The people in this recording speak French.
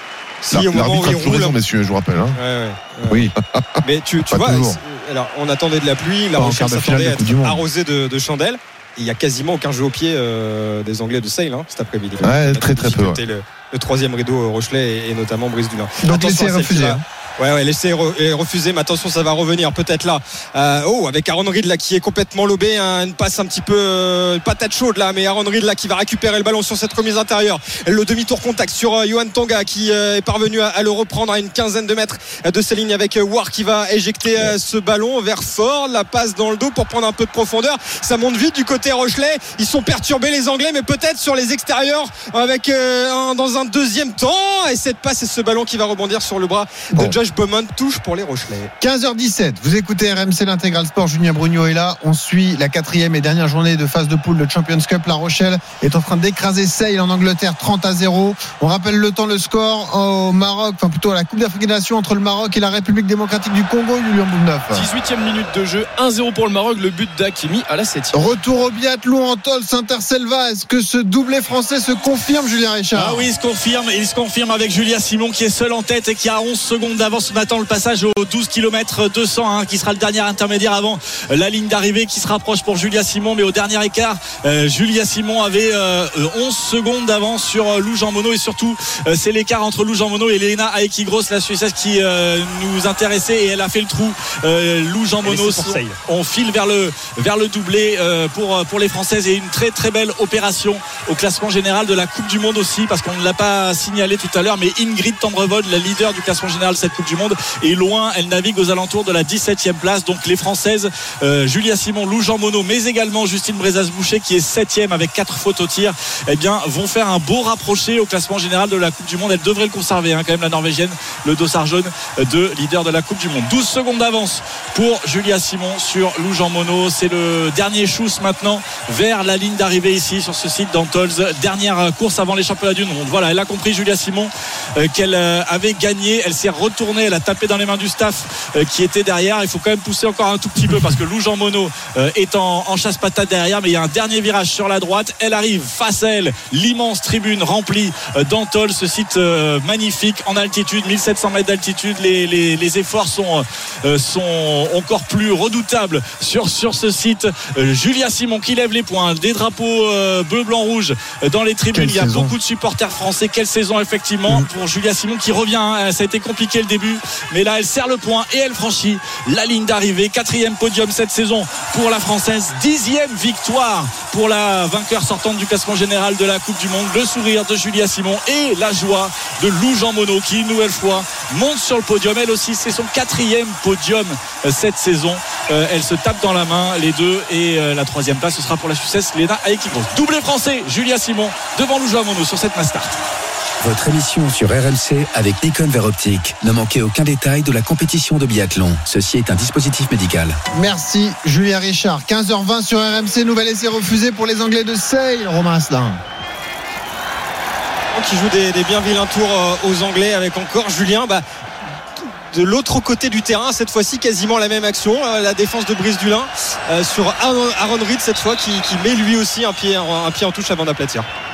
si au moment où il roule. raison, messieurs, je vous rappelle. hein. Ouais, ouais, ouais. Oui. Mais tu, tu vois, alors on attendait de la pluie, la Rochelle s'attendait à être arrosée de, de chandelles. Il y a quasiment aucun jeu au pied euh, des Anglais de Sale hein, cet après-midi. Ouais, très, très peu, difficulté Le, le troisième rideau Rochelet et, et notamment Brice Dulin. Donc l'essai refusé. hein. Ouais, ouais, l'essai est re- est refusé, mais attention, ça va revenir peut-être là. Euh, oh, avec Aaron Reed là qui est complètement lobé, hein, une passe un petit peu euh, une patate chaude là, mais Aaron Reed là qui va récupérer le ballon sur cette remise intérieure. Le demi-tour contact sur euh, Johan Tonga qui euh, est parvenu à, à le reprendre à une quinzaine de mètres de sa ligne avec euh, War qui va éjecter euh, ce ballon vers Ford, la passe dans le dos pour prendre un peu de profondeur. Ça monte vite du côté Rochelet. Ils sont perturbés les Anglais, mais peut-être sur les extérieurs avec euh, un- dans un deuxième temps. Et cette passe et ce ballon qui va rebondir sur le bras de Bon. Josh Bowman touche pour les Rochelais. 15h17, vous écoutez RMC l'intégral sport, Julien Brugnot est là. On suit la quatrième et dernière journée de phase de poule de Champions Cup. La Rochelle est en train d'écraser Sale en Angleterre 30 à 0. On rappelle le temps, le score au Maroc, enfin plutôt à la Coupe d'Afrique des Nations entre le Maroc et la République démocratique du Congo, Julien Boumneuf. 18e minute de jeu, 1-0 pour le Maroc, le but d'Akimi à la 7e. Retour au biathlon en Tol Saint-Selva. Est-ce que ce doublé français se confirme, Julien Richard? Ah oui, il se confirme. Il se confirme avec Julia Simon qui est seule en tête et qui a 11 secondes d'avance On attend le passage au 12 km 200 hein, qui sera le dernier intermédiaire avant la ligne d'arrivée qui se rapproche pour Julia Simon. Mais au dernier écart, euh, Julia Simon avait 11 euh, secondes d'avance sur euh, Lou Jean Monod et surtout c'est l'écart entre Lou Jean Monod et Léna Aiki Gross, la Suissesse qui nous intéressait et elle a fait le trou. Lou Jean Monod, on file vers le vers le doublé pour pour les Françaises et une très très belle opération au classement général de la Coupe du Monde aussi parce qu'on ne l'a pas signalé tout à l'heure mais Ingrid Tendrevod la leader du classement général de cette Coupe du Monde. Est loin elle navigue aux alentours de la 17e place. Donc les Françaises Julia Simon Lou Jean Monod mais également Justine Brezas-Boucher qui est 7 avec 4 fautes au tir eh bien vont faire un beau rapproché au classement général de la Coupe du Monde. Elle devrait le conserver hein, quand même la Norvégienne le dossard jaune de leader de la Coupe du Monde. 12 secondes d'avance pour Julia Simon sur Lou Jean Monod. C'est le dernier chousse maintenant vers la ligne d'arrivée ici sur ce site d'Antols dernière course avant les championnats du monde. Voilà elle a compris Julia Simon euh, qu'elle euh, avait gagné. Elle s'est retournée elle a tapé dans les mains du staff euh, qui était derrière. Il faut quand même pousser encore un tout petit peu parce que Lou Jean Monod est en, en chasse patate derrière mais il y a un dernier virage sur la droite. Elle arrive face à elle l'immense tribune remplie d'Antol ce site magnifique en altitude 1700 mètres d'altitude. Les, les, efforts sont, sont encore plus redoutables sur, sur ce site. Julia Simon qui lève les points. Des drapeaux bleu blanc rouge dans les tribunes. Il y a beaucoup de supporters français. Quelle saison effectivement mm. pour Julia Simon qui revient hein. ça a été compliqué le début mais là elle serre le point et elle franchit la ligne d'arrivée. Quatrième podium cette saison pour la française. Dixième victoire pour la vainqueur sortante du classement général de la Coupe du Monde. Le sourire de Julia Simon et la joie de Lou Jean Monod qui une nouvelle fois monte sur le podium. Elle aussi c'est son quatrième podium euh, cette saison. Euh, elle se tape dans la main les deux. Et euh, la troisième place ce sera pour la Suisse Léna Aikikos doublé français Julia Simon devant Lou Jean Monod sur cette Mastart votre émission sur RMC avec Nikon Vert Optique. Ne manquez aucun détail de la compétition de biathlon. Ceci est un dispositif médical. Merci Julien Richard. 15h20 sur RMC. Nouvel essai refusé pour les Anglais de Sale. Romain Asselin qui joue des, bien vilains tours euh, aux Anglais avec encore Julien. Bah, de l'autre côté du terrain. Cette fois-ci, quasiment la même action. Euh, la défense de Brice Dulin euh, sur Aaron Reed cette fois qui, met lui aussi un pied, un pied en touche avant d'aplatir.